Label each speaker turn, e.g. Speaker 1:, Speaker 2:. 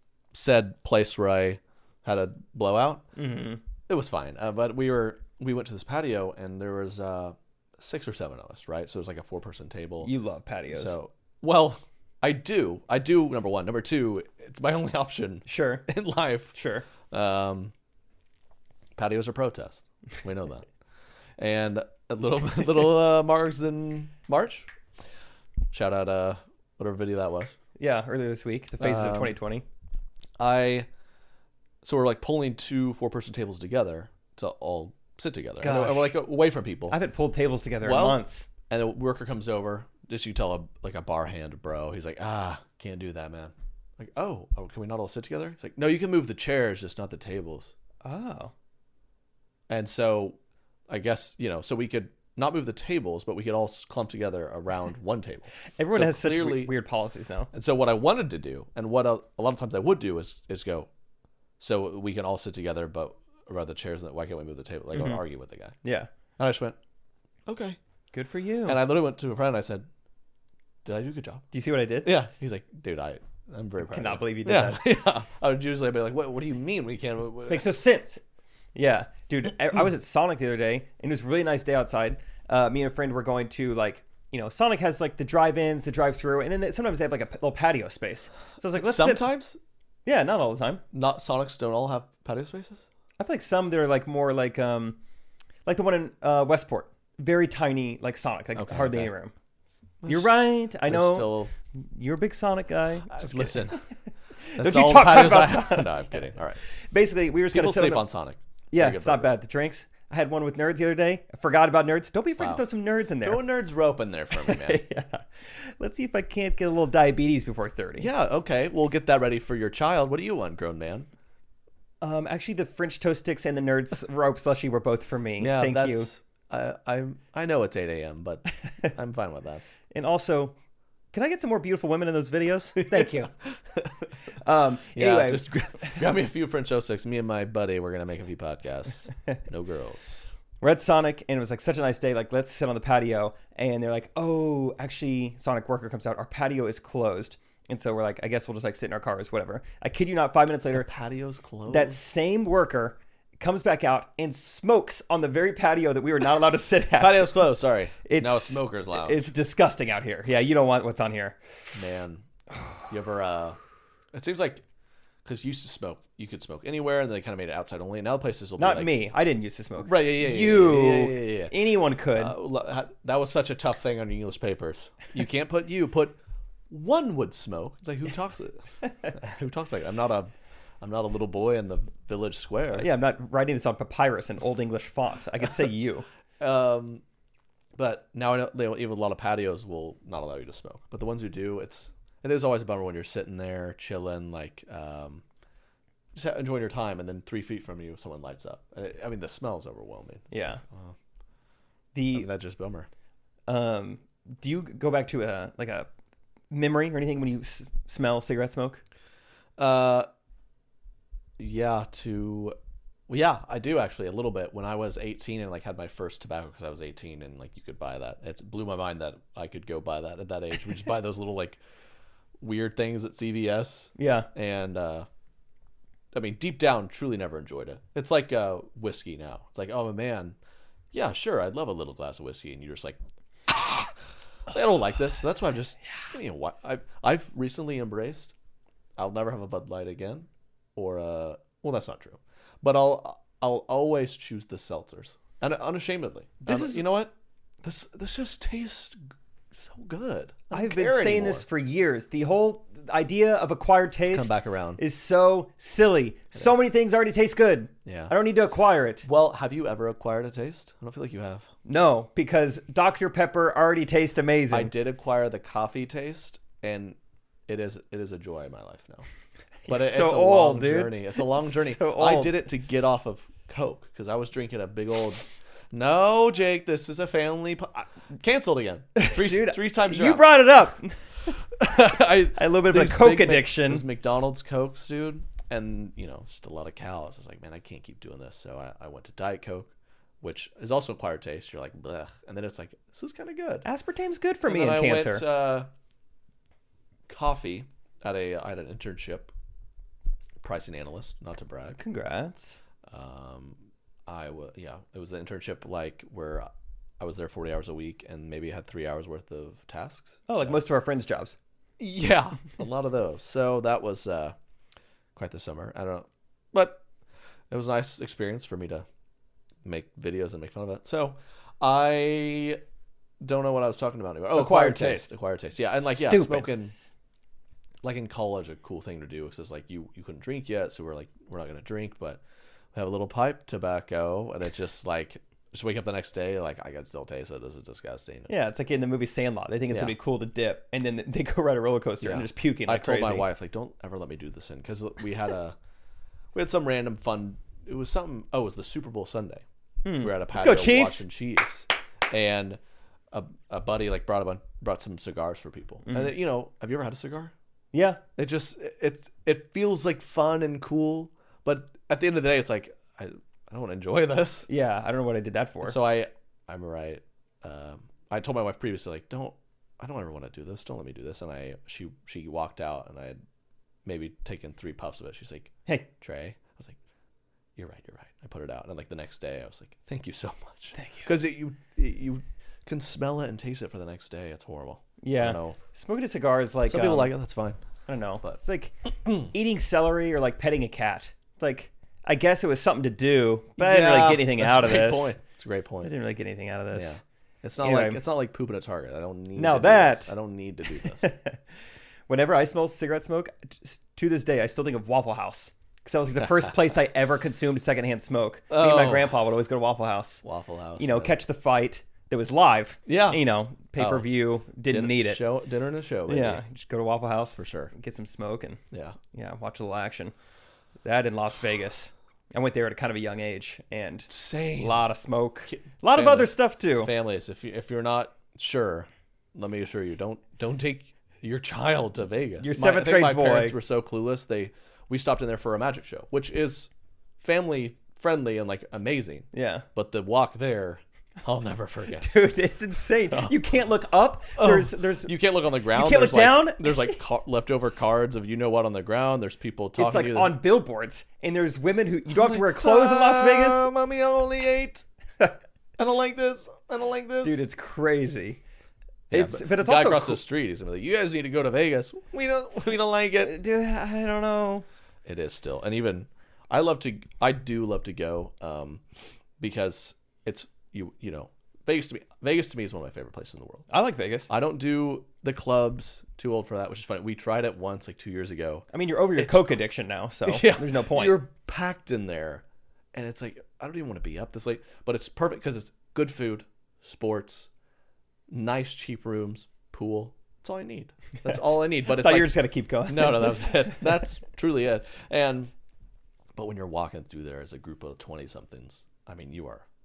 Speaker 1: said place where I had a blowout. Mm-hmm. It was fine, uh, but we were we went to this patio and there was uh, six or seven of us, right? So it was like a four person table.
Speaker 2: You love patios.
Speaker 1: so well, I do, I do. Number one, number two, it's my only option
Speaker 2: sure,
Speaker 1: in life.
Speaker 2: sure.
Speaker 1: Um, patios are protest. We know that. and a little little uh, Mars in March. Shout out uh whatever video that was.
Speaker 2: Yeah, earlier this week, the faces of
Speaker 1: Um,
Speaker 2: 2020.
Speaker 1: I so we're like pulling two four person tables together to all sit together. And
Speaker 2: Gosh.
Speaker 1: we're like away from people.
Speaker 2: I haven't pulled tables together
Speaker 1: Well-
Speaker 2: in months.
Speaker 1: and a worker comes over, just you tell a like a bar hand bro. He's like, ah, can't do that, man. Like, oh, oh, can we not all sit together? It's like, no, you can move the chairs, just not the tables.
Speaker 2: Oh,
Speaker 1: And so I guess, you know, so we could not move the tables, but we could all s- clump together around one table.
Speaker 2: everyone
Speaker 1: So
Speaker 2: has such we-
Speaker 1: clearly-
Speaker 2: weird policies now.
Speaker 1: And so what I wanted to do, and what a, a lot of times I would do, is is go, so we can all sit together, but around the chairs, and why can't we move the table? Like, I
Speaker 2: Mm-hmm.
Speaker 1: would argue with the guy.
Speaker 2: Yeah,
Speaker 1: And I just went, okay.
Speaker 2: good for you.
Speaker 1: And I literally went to a friend and I said, did I do a good job?
Speaker 2: Do you see what I did?
Speaker 1: Yeah. He's like, dude, I, I'm very proud. of
Speaker 2: cannot believe you did
Speaker 1: yeah, that. Yeah. I would usually be like, what, what do you mean we can't? w- w-
Speaker 2: Makes no sense. Yeah, dude. e, I, I was at Sonic the other day, and it was a really nice day outside. Uh, me and a friend were going to like, you know, Sonic has like the drive-ins, the drive-through, and then they, sometimes they have like a p- little patio space. So I was like, let's sit.
Speaker 1: Sometimes
Speaker 2: Yeah, not all the time.
Speaker 1: not Sonics don't all have patio spaces.
Speaker 2: I feel like some that are like more like um, like the one in uh, Westport, very tiny, like Sonic, like hardly
Speaker 1: okay.
Speaker 2: any room. You're right. I know
Speaker 1: Still
Speaker 2: you're a big Sonic guy.
Speaker 1: Listen, That's
Speaker 2: you
Speaker 1: all the
Speaker 2: talk crap
Speaker 1: patios I
Speaker 2: about
Speaker 1: have. No, I'm kidding. All right.
Speaker 2: Basically, we were just going
Speaker 1: People
Speaker 2: to
Speaker 1: sleep on Sonic.
Speaker 2: Yeah,
Speaker 1: They're good
Speaker 2: it's not
Speaker 1: burgers.
Speaker 2: bad. The drinks. I had one with nerds the other day. I forgot about nerds. Don't be afraid to
Speaker 1: Wow.
Speaker 2: throw some nerds in there.
Speaker 1: Throw a nerd's rope in there for me, man.
Speaker 2: yeah. Let's see if I can't get a little diabetes before 30.
Speaker 1: yeah, okay. We'll get that ready for your child. What do you want, grown man?
Speaker 2: Um, actually, the French toast sticks and the nerds rope slushy were both for me.
Speaker 1: Yeah,
Speaker 2: Thank
Speaker 1: that's.
Speaker 2: you.
Speaker 1: I, I'm. I know it's 8 a.m., but I'm fine with that.
Speaker 2: And also, can I get some more beautiful women in those videos? Thank you. um,
Speaker 1: Yeah,
Speaker 2: anyway,
Speaker 1: just grab, grab me a few French toast sticks. Me and my buddy, we're gonna make a few podcasts. No girls.
Speaker 2: we're at Sonic, and it was like such a nice day. Like, let's sit on the patio, and they're like, "Oh, actually, Sonic worker comes out. Our patio is closed." And so we're like, "I guess we'll just like sit in our cars, whatever." I kid you not. Five minutes later,
Speaker 1: Patios closed.
Speaker 2: that same worker comes back out and smokes on the very patio that we were not allowed to sit at.
Speaker 1: patios closed. Sorry.
Speaker 2: It's
Speaker 1: now a smoker's lounge.
Speaker 2: It's disgusting out here. Yeah, you don't want what's on here.
Speaker 1: Man, you ever? uh It seems like because you used to smoke, you could smoke anywhere, and they kind of made it outside only. Now places will
Speaker 2: Not
Speaker 1: be like,
Speaker 2: me. I didn't used to smoke.
Speaker 1: Right, yeah, yeah, yeah,
Speaker 2: You.
Speaker 1: yeah, yeah, yeah, yeah.
Speaker 2: Anyone could.
Speaker 1: uh, lo- ha- that was such a tough thing on English papers. You can't put you put one would smoke. It's like who talks who talks like I'm not a I'm not a little boy in the village square.
Speaker 2: yeah, I'm not writing this on papyrus in old English font. I could say you.
Speaker 1: Um, but now I know they, even a lot of patios will not allow you to smoke. But the ones who do, it's it is always a bummer when you're sitting there chilling, like um, just ha- enjoying your time, and then three feet from you, someone lights up. And it- I mean, the smell is overwhelming. It's
Speaker 2: Yeah.
Speaker 1: like, wow. I mean,
Speaker 2: The
Speaker 1: that's just bummer.
Speaker 2: um, do you go back to a like a memory or anything when you s- smell cigarette smoke?
Speaker 1: Uh, yeah. To well, yeah, I do actually a little bit. When I was 18 and like had my first tobacco because I was 18 and like you could buy that. It blew my mind that I could go buy that at that age. We just buy those little like weird things at CVS.
Speaker 2: Yeah.
Speaker 1: and uh I mean, deep down, truly never enjoyed it. It's like uh, whiskey now. It's like, oh man, yeah, sure, I'd love a little glass of whiskey, and you're just like, "Ah, I don't like this. So that's why I'm just, just give me a whi- I've I've recently embraced. I'll never have a Bud Light again, or uh, well, that's not true, but I'll I'll always choose the seltzers, and unashamedly.
Speaker 2: This
Speaker 1: Um,
Speaker 2: is-
Speaker 1: you know what? This this just tastes g- so good. I don't
Speaker 2: I've been
Speaker 1: care
Speaker 2: saying
Speaker 1: anymore.
Speaker 2: this for years. The whole idea of acquired taste
Speaker 1: come back around.
Speaker 2: is so silly. so many things already taste good.
Speaker 1: Yeah.
Speaker 2: I don't need to acquire it.
Speaker 1: Well, have you ever acquired a taste? I don't feel like you have.
Speaker 2: No, because Dr. Pepper already tastes amazing.
Speaker 1: I did acquire the coffee taste, and it is it is a joy in my life now. But it,
Speaker 2: so
Speaker 1: it's a long
Speaker 2: old, dude.
Speaker 1: journey. It's a long journey.
Speaker 2: So
Speaker 1: I
Speaker 2: old.
Speaker 1: did it to get off of Coke because I was drinking a big old. No, Jake, this is a family. Po- I- Canceled again. Three
Speaker 2: Dude,
Speaker 1: three times.
Speaker 2: You
Speaker 1: you're out.
Speaker 2: brought it up.
Speaker 1: I,
Speaker 2: A little bit of a
Speaker 1: these
Speaker 2: Coke
Speaker 1: Big Mc-
Speaker 2: addiction.
Speaker 1: these McDonald's Cokes, dude, and you know, just a lot of cows. I was like, man, I can't keep doing this. So I, I went to Diet Coke, which is also acquired taste. You're like, blech, and then it's like, this is kind of good.
Speaker 2: Aspartame's good for
Speaker 1: And
Speaker 2: me in
Speaker 1: then I
Speaker 2: cancer.
Speaker 1: Went, uh, coffee at a I had an internship, pricing analyst. Not to brag.
Speaker 2: Congrats.
Speaker 1: Um, I was yeah, it was the internship like where I was there 40 hours a week and maybe had three hours worth of tasks.
Speaker 2: Oh, like most of our friends' jobs.
Speaker 1: Yeah, a lot of those. So that was uh, quite the summer. I don't know, but it was a nice experience for me to make videos and make fun of it. So I don't know what I was talking about anymore. Oh,
Speaker 2: Acquired
Speaker 1: acquired, taste.
Speaker 2: taste.
Speaker 1: acquired taste. Yeah, and like yeah,
Speaker 2: Stupid.
Speaker 1: smoking. Like in college, a cool thing to do because like you you couldn't drink yet, so we're like we're not gonna drink, but we have a little pipe tobacco, and it's just like just wake up the next day like I can still taste it. This is disgusting.
Speaker 2: Yeah, it's like in the movie Sandlot. They think it's
Speaker 1: Yeah.
Speaker 2: gonna be cool to dip, and then they go ride a roller coaster and
Speaker 1: Yeah.
Speaker 2: they're just puking like
Speaker 1: I told
Speaker 2: crazy.
Speaker 1: my wife like, don't ever let me do this in because we had a we had some random fun. It was something. Oh, it was the Super Bowl Sunday. We were at a patio
Speaker 2: Hmm. go, Chiefs!
Speaker 1: watching Chiefs, and a, a buddy like brought a bun- brought some cigars for people.
Speaker 2: Mm-hmm.
Speaker 1: And you know, have you ever had a cigar?
Speaker 2: Yeah,
Speaker 1: It just it's it feels like fun and cool, but at the end of the day, it's like I I don't enjoy this.
Speaker 2: yeah. I don't know what I did that for.
Speaker 1: So I I'm right. Um, I told my wife previously like don't I don't ever want to do this. Don't let me do this. And I she she walked out and I had maybe taken three puffs of it. She's like
Speaker 2: hey,
Speaker 1: Trey. I was like you're right. You're right. I put it out and then, like the next day I was like thank you so much. Thank you because you it, you can smell it and taste it for the next day. It's horrible. I
Speaker 2: yeah.
Speaker 1: don't know.
Speaker 2: Smoking a cigar is like
Speaker 1: Some people
Speaker 2: um,
Speaker 1: like it. That's fine.
Speaker 2: I don't know. It's like eating celery or like petting a cat. It's like I guess it was something to do, but I didn't
Speaker 1: Yeah,
Speaker 2: really get anything
Speaker 1: that's a
Speaker 2: out of
Speaker 1: great
Speaker 2: this.
Speaker 1: Point. It's a great
Speaker 2: I
Speaker 1: point.
Speaker 2: didn't really get anything out of
Speaker 1: Yeah.
Speaker 2: this.
Speaker 1: It's not
Speaker 2: Anyway.
Speaker 1: like it's not like pooping at Target. I don't need
Speaker 2: Now
Speaker 1: to do this.
Speaker 2: that-
Speaker 1: I don't need to do this.
Speaker 2: whenever I smell cigarette smoke, t- to this day, I still think of Waffle House because that was like the first place I ever consumed secondhand smoke. Me and my
Speaker 1: Oh.
Speaker 2: grandpa would always go to Waffle House.
Speaker 1: Waffle House.
Speaker 2: you know,
Speaker 1: man.
Speaker 2: catch the fight that was live.
Speaker 1: Yeah.
Speaker 2: You know, pay per view,
Speaker 1: Dinner-
Speaker 2: didn't need it.
Speaker 1: Show dinner and a show. Baby.
Speaker 2: Yeah, just go to Waffle House for
Speaker 1: sure.
Speaker 2: Get some smoke and
Speaker 1: yeah.
Speaker 2: yeah, watch a little action. That in Las Vegas, I went there at kind of a young age and a
Speaker 1: Same.
Speaker 2: lot of smoke, a lot of
Speaker 1: family-
Speaker 2: other stuff too.
Speaker 1: Families, if you if you're not sure, let me assure you, don't don't take your child to Vegas.
Speaker 2: Your
Speaker 1: My-
Speaker 2: seventh
Speaker 1: I think
Speaker 2: grade
Speaker 1: my parents
Speaker 2: boy.
Speaker 1: were so clueless. They we stopped in there for a magic show, which is family friendly and like amazing.
Speaker 2: Yeah.
Speaker 1: But the walk there, I'll never forget.
Speaker 2: Dude, it's insane.
Speaker 1: Oh.
Speaker 2: You can't look up. There's there's
Speaker 1: You can't look on the ground.
Speaker 2: can't
Speaker 1: there's
Speaker 2: look
Speaker 1: like,
Speaker 2: down?
Speaker 1: There's like ca- leftover cards of you know what on the ground. There's people talking.
Speaker 2: it's like
Speaker 1: to you.
Speaker 2: on billboards and there's women who you don't have to wear clothes in Las Vegas.
Speaker 1: Oh, mommy, I only ate. I don't like this. I don't like this.
Speaker 2: Dude, it's crazy.
Speaker 1: Yeah,
Speaker 2: it's but, it's
Speaker 1: the guy
Speaker 2: also
Speaker 1: across
Speaker 2: cool.
Speaker 1: the street. He's gonna be like, "You guys need to go to Vegas. We don't. We don't like it."
Speaker 2: uh, Dude, I don't know.
Speaker 1: It is still, and even I love to. I do love to go, um, because it's you. You know, Vegas to me. Vegas to me is one of my favorite places in the world.
Speaker 2: I like Vegas.
Speaker 1: I don't do the clubs. Too old for that, which is funny. We tried it once, like two years ago.
Speaker 2: I mean, you're over your coke addiction now, so there's no point.
Speaker 1: You're packed in there, and it's like I don't even want to be up this late. But it's perfect because it's good food, sports, nice cheap rooms, pool. That's all I need. That's all I need. But it's
Speaker 2: thought
Speaker 1: like,
Speaker 2: you were just gonna keep going.
Speaker 1: no, no, that was it. That's truly it. And but when you're walking through there as a group of twenty somethings, I mean, you are